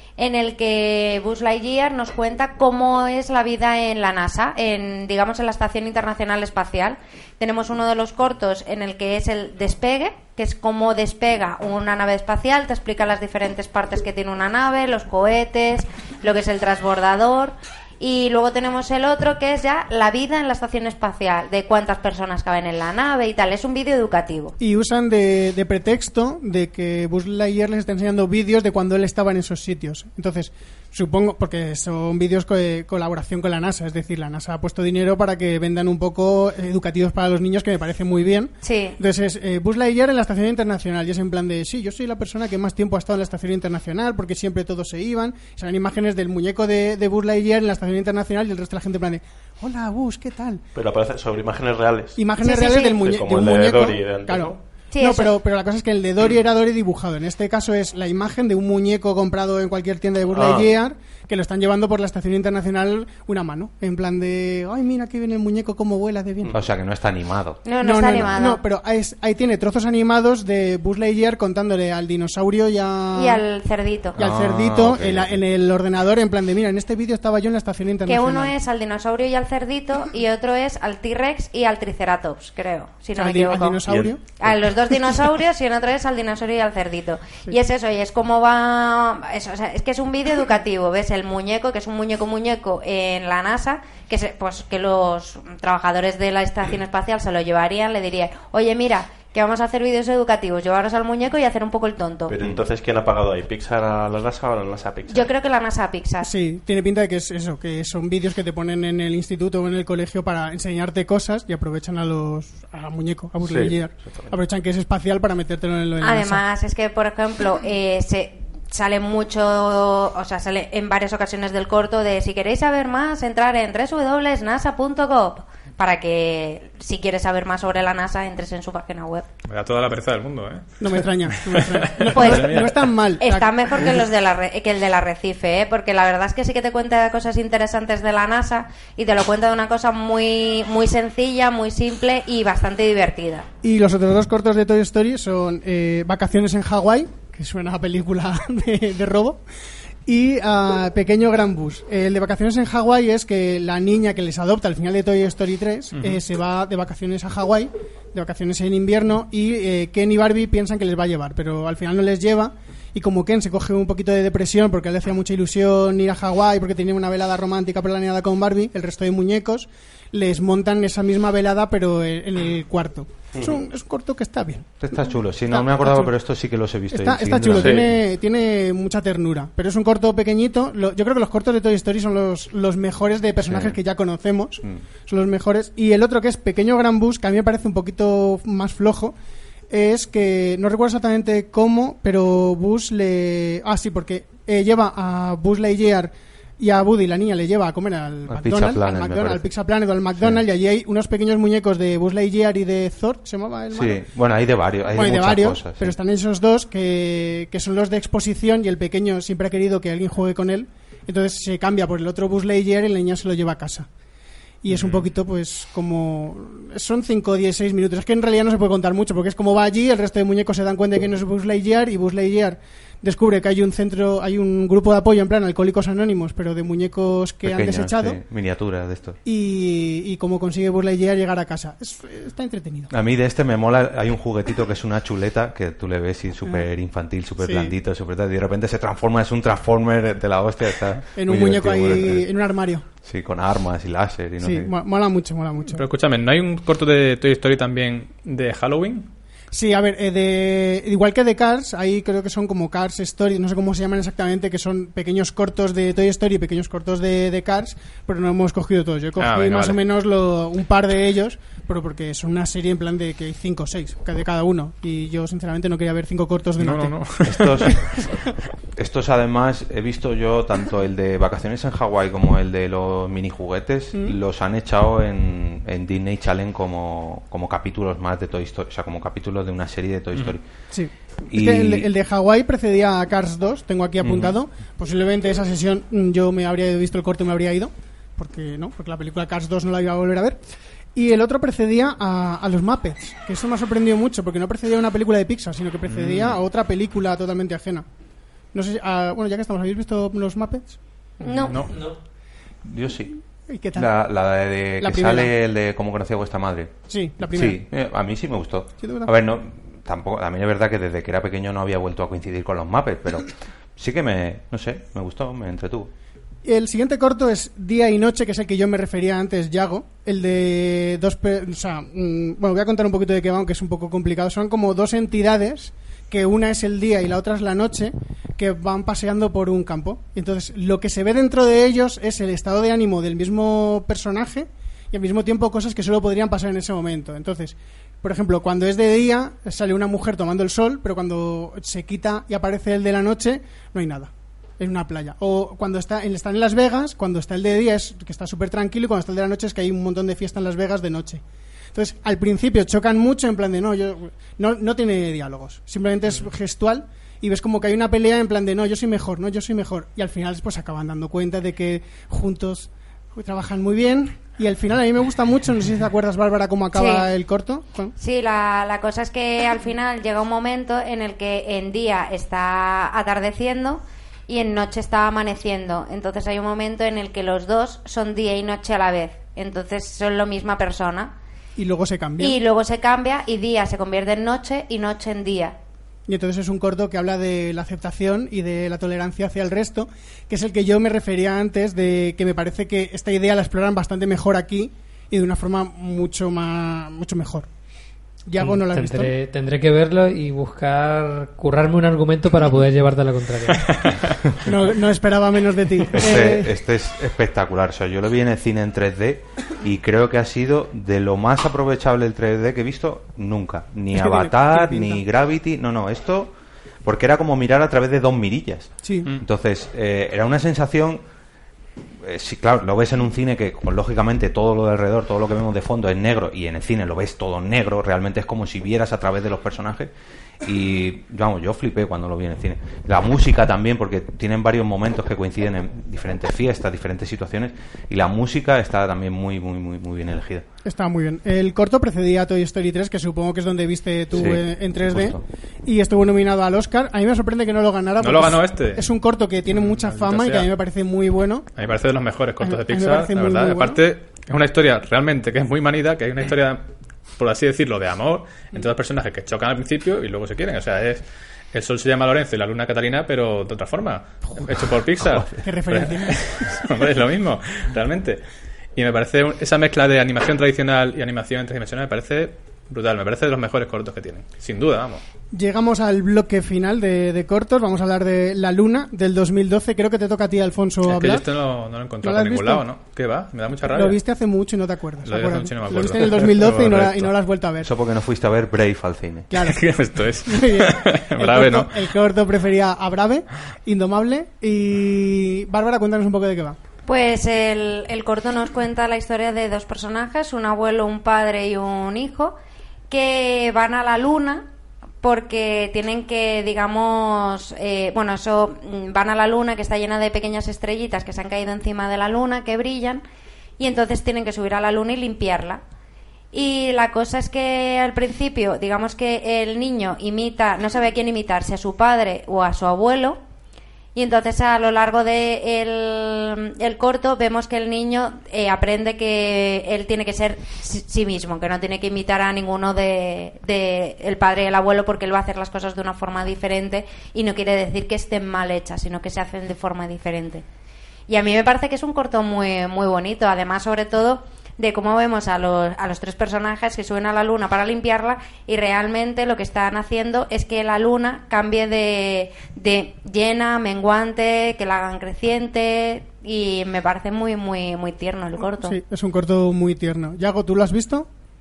en el que Buzz Lightyear nos cuenta cómo es la vida en la NASA, en digamos en la Estación Internacional Espacial. Tenemos uno de los cortos en el que es el despegue, que es cómo despega una nave espacial, te explica las diferentes partes que tiene una nave, los cohetes, lo que es el transbordador. Y luego tenemos el otro que es ya la vida en la estación espacial, de cuántas personas caben en la nave y tal. Es un vídeo educativo. Y usan de, de pretexto de que Buzz Lightyear les está enseñando vídeos de cuando él estaba en esos sitios. Entonces, supongo, porque son vídeos co- de colaboración con la NASA, es decir, la NASA ha puesto dinero para que vendan un poco educativos para los niños, que me parece muy bien. Sí. Entonces, es eh, Buzz Lightyear en la estación internacional y es en plan de, sí, yo soy la persona que más tiempo ha estado en la estación internacional porque siempre todos se iban. Salen imágenes del muñeco de, de Buzz Lightyear en la estación internacional y el resto de la gente en plan de, hola Buzz, ¿qué tal? pero aparece sobre imágenes reales. Imágenes Sí, sí, reales sí. del Sí, muñe- como de un el de muñeco. Dory de antes, claro. ¿no? Sí, no, eso. pero, pero la cosa es que el de Dory era Dory dibujado. En este caso es la imagen de un muñeco comprado en cualquier tienda de Buzz Ah. Que lo están llevando por la estación internacional una mano. En plan de, ay, mira que viene el muñeco, cómo vuela de bien. O sea que no está animado. No, no, está animado. no, pero ahí, es- ahí tiene trozos animados de Buzz Lightyear contándole al dinosaurio y, a- Y al cerdito. y al Ah, cerdito en, la- ok. en el ordenador en plan de, mira, en este vídeo estaba yo en la estación Que internacional. uno es al dinosaurio y al cerdito y otro es al T-Rex y al Triceratops, creo, si no al, me di- al equivoco. dinosaurio. A los dos dinosaurios y en otro es al dinosaurio y al cerdito. Y es eso, y es como va... Eso, o sea, es que es un vídeo educativo, ¿ves? El muñeco, que es un muñeco muñeco en la NASA, que, se, pues, que los trabajadores de la estación espacial se lo llevarían, le dirían, oye, mira, que vamos a hacer vídeos educativos, llevaros al muñeco y hacer un poco el tonto. Pero entonces, ¿quién ha pagado ahí? ¿Pixar a la NASA o la NASA a Pixar? Yo creo que la NASA Pixar. Sí, tiene pinta de que es eso, que son vídeos que te ponen en el instituto o en el colegio para enseñarte cosas y aprovechan a los a muñeco, a Buzz Sí. Aprovechan que es espacial para metértelo en lo de la NASA. Además, es que, por ejemplo, eh, se sale mucho, o sea, sale en varias ocasiones del corto de si queréis saber más, entrar en www.nasa.gov para que si quieres saber más sobre la NASA entres en su página web. Me da toda la pereza del mundo, ¿eh? No me extraña. No, me extraña. No, Pues- no- es tan mal. Está mejor que, los de la re- que el del arrecife, ¿eh? porque la verdad es que sí que te cuenta cosas interesantes de la NASA y te lo cuenta de una cosa muy, muy sencilla, muy simple y bastante divertida. Y los otros dos cortos de Toy Story son eh, Vacaciones en Hawái, que suena a película de, de robo, y ah, Pequeño Gran Bus. El de Vacaciones en Hawái es que la niña que les adopta al final de Toy Story 3 eh, se va de vacaciones a Hawái, de vacaciones en invierno, y eh, Ken y Barbie piensan que les va a llevar, pero al final no les lleva. Y como Ken se coge un poquito de depresión porque le hacía mucha ilusión ir a Hawái porque tenía una velada romántica planeada con Barbie, el resto de muñecos les montan esa misma velada pero en el cuarto. Es un, es un corto que está bien. Está chulo. Sí, no Está- me acordaba, pero esto sí que los he visto. Está, chulo, tiene, tiene mucha ternura, pero es un corto pequeñito. Lo- yo creo que los cortos de Toy Story son los, los mejores de personajes Sí. que ya conocemos. Mm. Son los mejores. Y el otro que es Pequeño Gran Bus, que a mí me parece un poquito más flojo, es que no recuerdo exactamente cómo, pero Buzz le... Ah, sí, porque eh, lleva a Buzz Lightyear y a Woody, la niña, le lleva a comer al, Al McDonald's, Pizza al, Planet, me McDonald's, al. Pizza Planet o al McDonald's, y allí hay unos pequeños muñecos de Buzz Lightyear y de Thor, ¿se llamaba el malo? Sí, bueno, hay de varios, hay Bueno, de y de muchas varios, cosas. pero sí. están esos dos que, que son los de exposición y el pequeño siempre ha querido que alguien juegue con él. Entonces se cambia por el otro Buzz Lightyear y la niña se lo lleva a casa. Y es un poquito, pues, como... Son 5, 10, 6 minutos. Es que en realidad no se puede contar mucho, porque es como va allí, el resto de muñecos se dan cuenta de que no es Buzz Lightyear, y Buzz Lightyear descubre que hay un centro, hay un grupo de apoyo, en plan Alcohólicos Anónimos, pero de muñecos que han desechado, sí, miniaturas de estos. y, y cómo consigue Lightyear llegar a casa. Es- está entretenido. A mí de este me mola, hay un juguetito que es una chuleta que tú le ves y súper infantil, súper Ah. Sí. blandito, súper tal, y de repente se transforma, es un transformer de la hostia. Está En un muñeco ahí, en un armario. Sí, con armas y láser y no sí, sé. mola mucho, mola mucho. Pero escúchame, ¿no hay un corto de Toy Story también de Halloween? Sí, a ver, eh, de, igual que de Cars, ahí creo que son como Cars Story, no sé cómo se llaman exactamente, que son pequeños cortos de Toy Story y pequeños cortos de, de Cars, pero no hemos cogido todos. Yo cogí Ah, venga, más vale. o menos lo- un par de ellos, pero porque son una serie en plan de que hay cinco o seis de cada uno. Y yo, sinceramente, no quería ver cinco cortos de No, no, no. Estos, estos además he visto yo tanto el de vacaciones en Hawái como el de los mini juguetes Mm. los han echado en, en Disney Challenge como, como capítulos más de Toy Story, o sea, como capítulos de una serie de Toy Story. Sí. Y- el, de- el de Hawái precedía a Cars 2, tengo aquí apuntado. Posiblemente esa sesión mm, yo me habría visto el corte y me habría ido, porque no, porque la película Cars 2 no la iba a volver a ver. Y el otro precedía a, a los Muppets, que eso me ha sorprendido mucho, porque no precedía a una película de Pixar, sino que precedía a otra película totalmente ajena. No sé, si- ah, bueno, ya que estamos, ¿habéis visto los Muppets? No. No. Yo sí. ¿Y qué tal? La, la de La que primera. sale el de cómo conocí a vuestra madre. Sí, la primera. Sí, eh, a mí sí me gustó. Sí, a ver, no, tampoco, a mí es verdad que desde que era pequeño no había vuelto a coincidir con los Muppets, pero sí que me, no sé, me gustó, me entretuvo. El siguiente corto es Día y Noche, que es el que yo me refería antes, Yago. El de dos... pe- O sea, mm, bueno, voy a contar un poquito de qué va, aunque es un poco complicado. Son como dos entidades, que una es el día y la otra es la noche, que van paseando por un campo. Entonces, lo que se ve dentro de ellos es el estado de ánimo del mismo personaje y al mismo tiempo cosas que solo podrían pasar en ese momento. Entonces, por ejemplo, cuando es de día, sale una mujer tomando el sol, pero cuando se quita y aparece el de la noche, no hay nada en una playa. O cuando está, él está en Las Vegas, cuando está el de día es que está súper tranquilo y cuando está el de la noche es que hay un montón de fiesta en Las Vegas de noche. Entonces, al principio chocan mucho en plan de no, yo no, no tiene diálogos, simplemente es gestual y ves como que hay una pelea en plan de no, yo soy mejor, no, yo soy mejor. Y al final pues acaban dando cuenta de que juntos trabajan muy bien y al final a mí me gusta mucho, no sé si te acuerdas Bárbara cómo acaba Sí. el corto. Sí, la, la cosa es que al final llega un momento en el que en día está atardeciendo y en noche está amaneciendo. Entonces hay un momento en el que los dos son día y noche a la vez. Entonces son la misma persona. Y luego se cambia. Y luego se cambia y día se convierte en noche y noche en día. Y entonces es un corto que habla de la aceptación y de la tolerancia hacia el resto, que es el que yo me refería antes de que me parece que esta idea la exploran bastante mejor aquí y de una forma mucho más mucho mejor. Yago no la has visto. tendré, que verlo y buscar, currarme un argumento para poder llevarte a la contraria. No, no esperaba menos de ti. Este, Eh, este es espectacular. O sea, yo lo vi en el cine en 3D y creo que ha sido de lo más aprovechable el 3D que he visto nunca. Ni Avatar, ni Gravity. No, no, esto. Porque era como mirar a través de dos mirillas. sí. Entonces, eh, era una sensación. Eh, claro, lo ves en un cine que, pues, lógicamente, todo lo de alrededor, todo lo que vemos de fondo es negro y en el cine lo ves todo negro. Realmente es como si vieras a través de los personajes. Y, vamos, yo flipé cuando lo vi en el cine. La música también, porque tienen varios momentos que coinciden en diferentes fiestas, diferentes situaciones. Y la música está también muy, muy, muy, muy bien elegida. Está muy bien. El corto precedía a Toy Story 3, que supongo que es donde viste tú Sí, eh, en 3D, justo. y estuvo nominado al Oscar. A mí me sorprende que no lo ganara. ¿No lo ganó es- este? Es un corto que tiene mucha fama y que a mí me parece muy bueno. A mí me parece de los mejores cortos A de Pixar, la muy, verdad. muy bueno. Aparte, es una historia realmente que es muy manida, que hay una historia, por así decirlo, de amor entre dos personajes que chocan al principio y luego se quieren. O sea, es. El sol se llama Lorenzo y la luna Catalina, pero de otra forma. Hecho por Pixar. Qué referencia. Hombre, es lo mismo, realmente. Y me parece esa mezcla de animación tradicional y animación en tres dimensiones me parece brutal. Me parece de los mejores cortos que tienen. Sin duda, vamos. Llegamos al bloque final de, de cortos. Vamos a hablar de La Luna del 2012. Creo que te toca a ti, Alfonso, Es que yo hablar. esto no, no lo he encontrado ¿No has ningún visto? lado, ¿no? ¿Qué va? Me da mucha rabia. Lo viste hace mucho y no te acuerdas. Lo hace mucho y no me Lo viste acuerdo. en el 2012 y no, la- y no lo has vuelto a ver. Eso porque no fuiste a ver Brave al cine. Claro. ¿Qué esto es? Bien. El Brave, corto- ¿no? El corto prefería a Brave, Indomable. Y Bárbara, cuéntanos un poco de qué va. Pues el, el corto nos cuenta la historia de dos personajes, un abuelo, un padre y un hijo, que van a la luna porque tienen que, digamos, eh, bueno, eso, mm, van a la luna que está llena de pequeñas estrellitas que se han caído encima de la luna, que brillan, y entonces tienen que subir a la luna y limpiarla. Y la cosa es que al principio, digamos que el niño imita, no sabe a quién imitar, si a su padre o a su abuelo, y entonces a lo largo de el, corto vemos que el niño eh, aprende que él tiene que ser sí, sí mismo, que no tiene que imitar a ninguno de, de el padre y el abuelo porque él va a hacer las cosas de una forma diferente y no quiere decir que estén mal hechas, sino que se hacen de forma diferente. Y a mí me parece que es un corto muy, muy bonito, además sobre todo de cómo vemos a los, a los tres personajes que suben a la luna para limpiarla y realmente lo que están haciendo es que la luna cambie de, de llena, menguante, que la hagan creciente y me parece muy, muy, muy tierno el corto. Sí, es un corto muy tierno. Yago, ¿tú lo has visto?